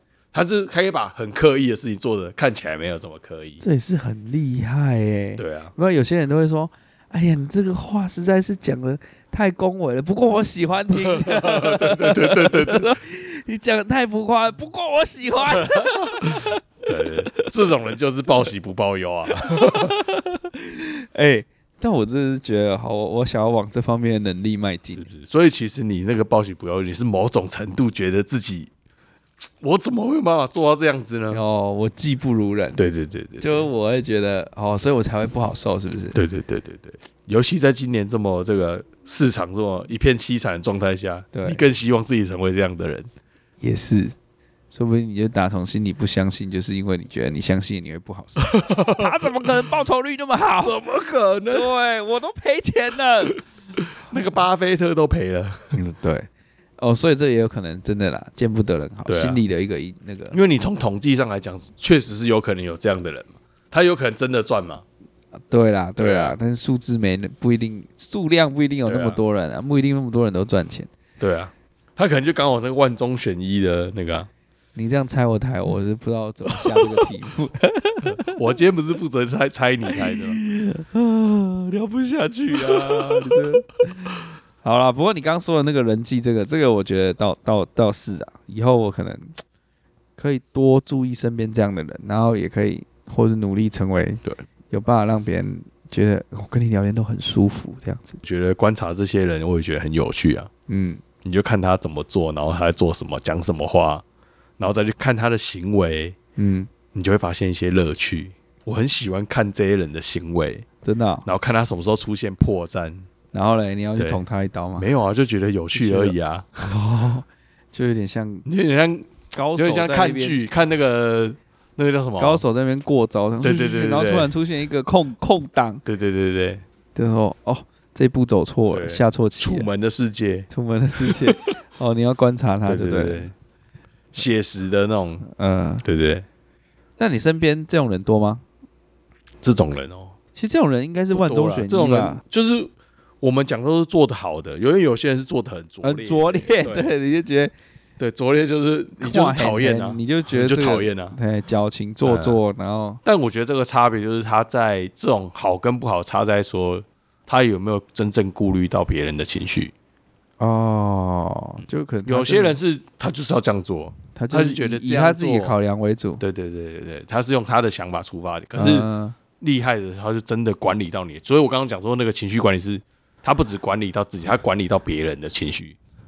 他就是他可以把很刻意的事情做的看起来没有这么刻意。这也是很厉害哎。对啊，不然有些人都会说：“哎呀，你这个话实在是讲的太恭维了，不过我喜欢听。”对对对对对， 你讲的太浮夸了，不过我喜欢。对对对，这种人就是报喜不报忧啊。 哎、但我真的是觉得，好，我我想要往这方面的能力迈是进。不是？所以其实你那个报喜不要，你是某种程度觉得自己我怎么会有办法做到这样子呢？哦，我技不如人，对对对对，就我会觉得哦，所以我才会不好受，是不是？对对对对对，尤其在今年这么这个市场这么一片凄惨的状态下，对你更希望自己成为这样的人。也是，说不定你就打从心里不相信，就是因为你觉得你相信你会不好受。 他怎么可能报酬率那么 好？怎么可能？对我都赔钱了。那个巴菲特都赔了， 嗯，对。哦，所以这也有可能真的啦，见不得人好，对啊心里的一个一那个因为你从统计上来讲，确实是有可能有这样的人嘛，他有可能真的赚嘛，对啦，对对啦啊，但是数字没那不一定，数量不一定有那么多人啊，不一定那么多人都赚钱。对啊，他可能就刚好那个万中选一的那个啊、你这样猜我猜，我是不知道怎么下这个题目，我今天不是负责猜猜你猜的吗？呃啊聊不下去啊！ 你这个好啦，不过你刚说的那个人际，这个这个，我觉得倒倒倒是啊，以后我可能可以多注意身边这样的人，然后也可以或者努力成为对有办法让别人觉得我跟你聊天都很舒服这样子。 觉得观察这些人，我也觉得很有趣啊。嗯，你就看他怎么做，然后他在做什么，讲什么话，然后再去看他的行为，嗯，你就会发现一些乐趣。我很喜欢看这些人的行为，真的哦、然后看他什么时候出现破绽。然后嘞，你要去对捅他一刀吗？没有啊，就觉得有趣而已啊。哦，就有点像你有点像，高有手点像在那看边，剧，看那个那个叫什么啊高？手在那边过招，对对对对对然后突然出现一个空空档，对对对对，就说哦，这步走错了，对下错棋楚了，门的世界，出门的世 界，哦，你要观察他对就对了，对，写实的那种，嗯，对对对，那你身边这种人多吗？这种人哦，其实这种人应该是万中选一啊不多啦这种人吧，就是我们讲都是做的好的，因为有些人是做的很拙很劣，拙劣，对对，你就觉得对，拙劣就是 你就是讨厌哇啊，你就觉得 你这就个讨，厌啊。哎，矫情做作，然后但我觉得这个差别就是他在这种好跟不好差在说他有没有真正顾虑到别人的情绪。哦，就可能他有些真的人是他就是要这样做，他他就是觉得以以这样他自己的做考量为主，对对对对对，他是用他的想法出发的。可是嗯厉害的他是真的管理到你，所以我刚刚讲说那个情绪管理是，他不只管理到自己，他管理到别人的情绪，